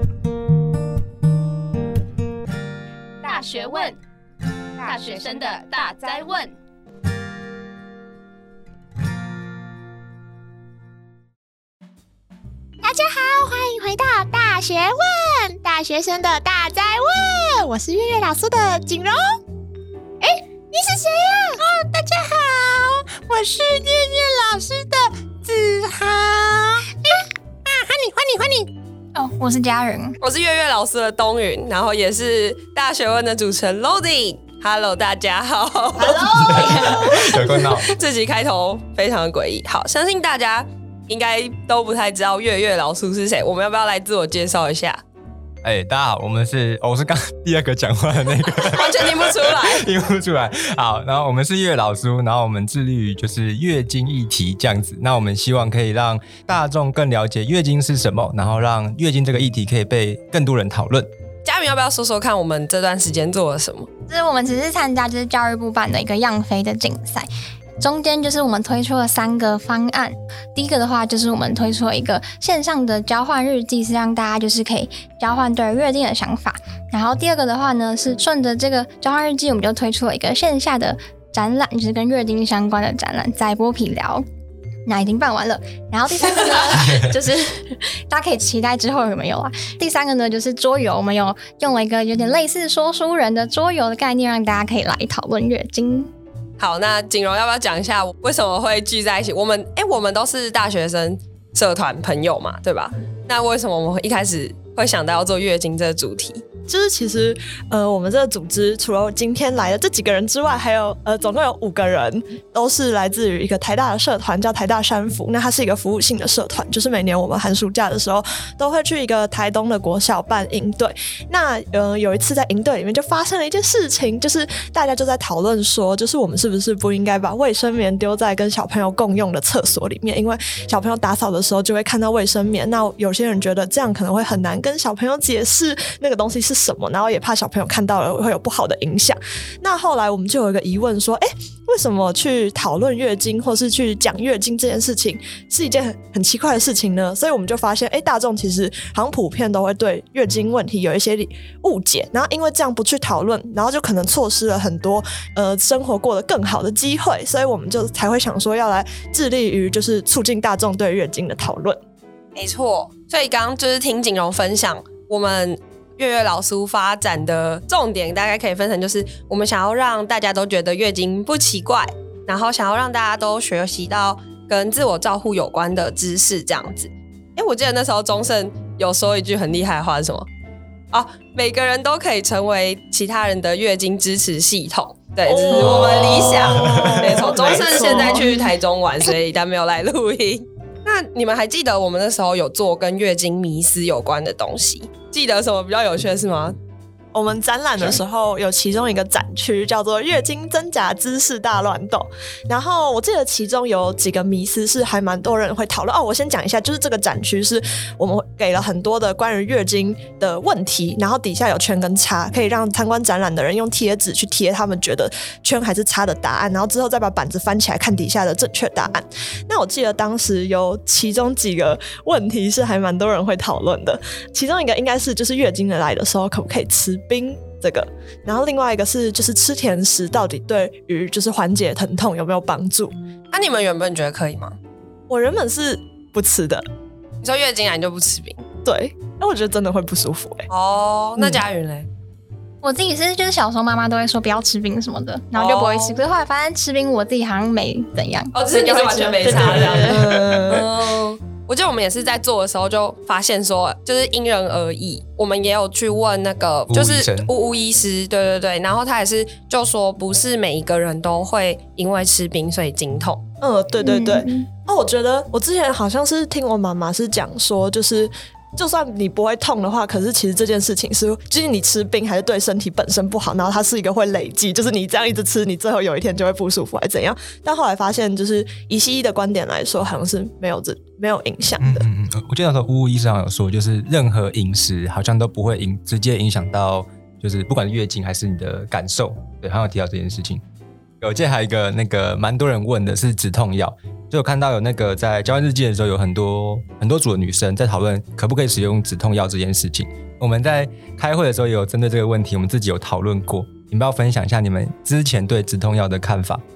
大学问，大学生的大哉问。大家好，欢迎回到大学问，大学生的大哉问。我是月月老师的景荣。哎，你是谁呀？哦，大家好，我是月月老师的子豪。欢迎欢迎。哦，我是佳人，我是月月老师的东云，然后也是大学问的主持人 Loading。Hello，大家好。Hello，有关闹。这集开头非常的诡异。好，相信大家应该都不太知道月月老师是谁，我们要不要来自我介绍一下？哎、欸，大家好，我们是，哦、我是刚第二个讲话的那个，完全听不出来，听不出来。好，然后我们是月老叔，然后我们致力于就是月经议题这样子。那我们希望可以让大众更了解月经是什么，然后让月经这个议题可以被更多人讨论。佳明要不要说说看，我们这段时间做了什么？就是我们只是参加就是教育部办的一个样飞的竞赛。中间就是我们推出了三个方案，第一个的话就是我们推出了一个线上的交换日记，是让大家就是可以交换对月经的想法。然后第二个的话呢，是顺着这个交换日记，我们就推出了一个线下的展览，就是跟月经相关的展览，在剥皮聊，那已经办完了。然后第三个呢，就是大家可以期待之后有没有啊？第三个呢，就是桌游，我们有 用了一个有点类似说书人的桌游的概念，让大家可以来讨论月经。好，那锦荣要不要讲一下为什么会聚在一起？我们哎、我们都是大学生社团朋友嘛，对吧？那为什么我们一开始会想到要做月经这个主题？就是其实，呃，我们这个组织除了今天来的这几个人之外，还有呃，总共有五个人，都是来自于一个台大的社团，叫台大山服。那它是一个服务性的社团，就是每年我们寒暑假的时候，都会去一个台东的国小办营队。那呃，有一次在营队里面就发生了一件事情，就是大家就在讨论说，就是我们是不是不应该把卫生棉丢在跟小朋友共用的厕所里面，因为小朋友打扫的时候就会看到卫生棉。那有些人觉得这样可能会很难跟小朋友解释那个东西是。什么？然后也怕小朋友看到了会有不好的影响。那后来我们就有一个疑问说：哎，为什么去讨论月经或是去讲月经这件事情是一件很很奇怪的事情呢？所以我们就发现，哎，大众其实好像普遍都会对月经问题有一些误解。然后因为这样不去讨论，然后就可能错失了很多呃生活过得更好的机会。所以我们就才会想说要来致力于就是促进大众对月经的讨论。没错，所以刚刚就是听景荣分享我们。月月老师发展的重点大概可以分成，就是我们想要让大家都觉得月经不奇怪，然后想要让大家都学习到跟自我照护有关的知识，这样子。哎，我记得那时候钟盛有说一句很厉害的话是什么？哦，每个人都可以成为其他人的月经支持系统。对，这是我们理想。哦、没错，钟盛现在去台中玩，所以他没有来录音。那你们还记得我们那时候有做跟月经迷思有关的东西？记得什么比较有趣的是吗？我们展览的时候有其中一个展区叫做“月经真假知识大乱斗”，然后我记得其中有几个迷思是还蛮多人会讨论哦。我先讲一下，就是这个展区是我们给了很多的关于月经的问题，然后底下有圈跟叉，可以让参观展览的人用贴纸去贴他们觉得圈还是叉的答案，然后之后再把板子翻起来看底下的正确答案。那我记得当时有其中几个问题是还蛮多人会讨论的，其中一个应该是就是月经的来的时候可不可以吃冰这个，然后另外一个是就是吃甜食到底对于就是缓解疼痛有没有帮助？那、啊、你们原本觉得可以吗？我原本是不吃的。你说月经来你就不吃冰？对，那我觉得真的会不舒服哎、欸。哦，那佳云嘞、嗯？我自己是就是小时候妈妈都会说不要吃冰什么的，然后就不会吃。哦、可是后来发现吃冰我自己好像没怎样。哦，吃冰是完全没差这样。嗯。我记得我们也是在做的时候就发现说，就是因人而异。我们也有去问那个，就是乌乌医师，对对对，然后他也是就说，不是每一个人都会因为吃冰所以经痛。嗯，对对对。嗯、哦，我觉得我之前好像是听我妈妈是讲说，就是。就算你不会痛的话，可是其实这件事情是，就是你吃冰还是对身体本身不好，然后它是一个会累积，就是你这样一直吃，你最后有一天就会不舒服，还是怎样？但后来发现，就是以西医的观点来说，好像是没有这没有影响的。嗯嗯，我记得那时候乌乌医生有说，就是任何饮食好像都不会影直接影响到，就是不管是月经还是你的感受，对，好像有提到这件事情。有，这还有一个那个蛮多人问的是止痛药，就有看到有那个在交换日记的时候，有很多很多组的女生在讨论可不可以使用止痛药这件事情。我们在开会的时候也有针对这个问题，我们自己有讨论过。你们要分享一下你们之前对止痛药的看法？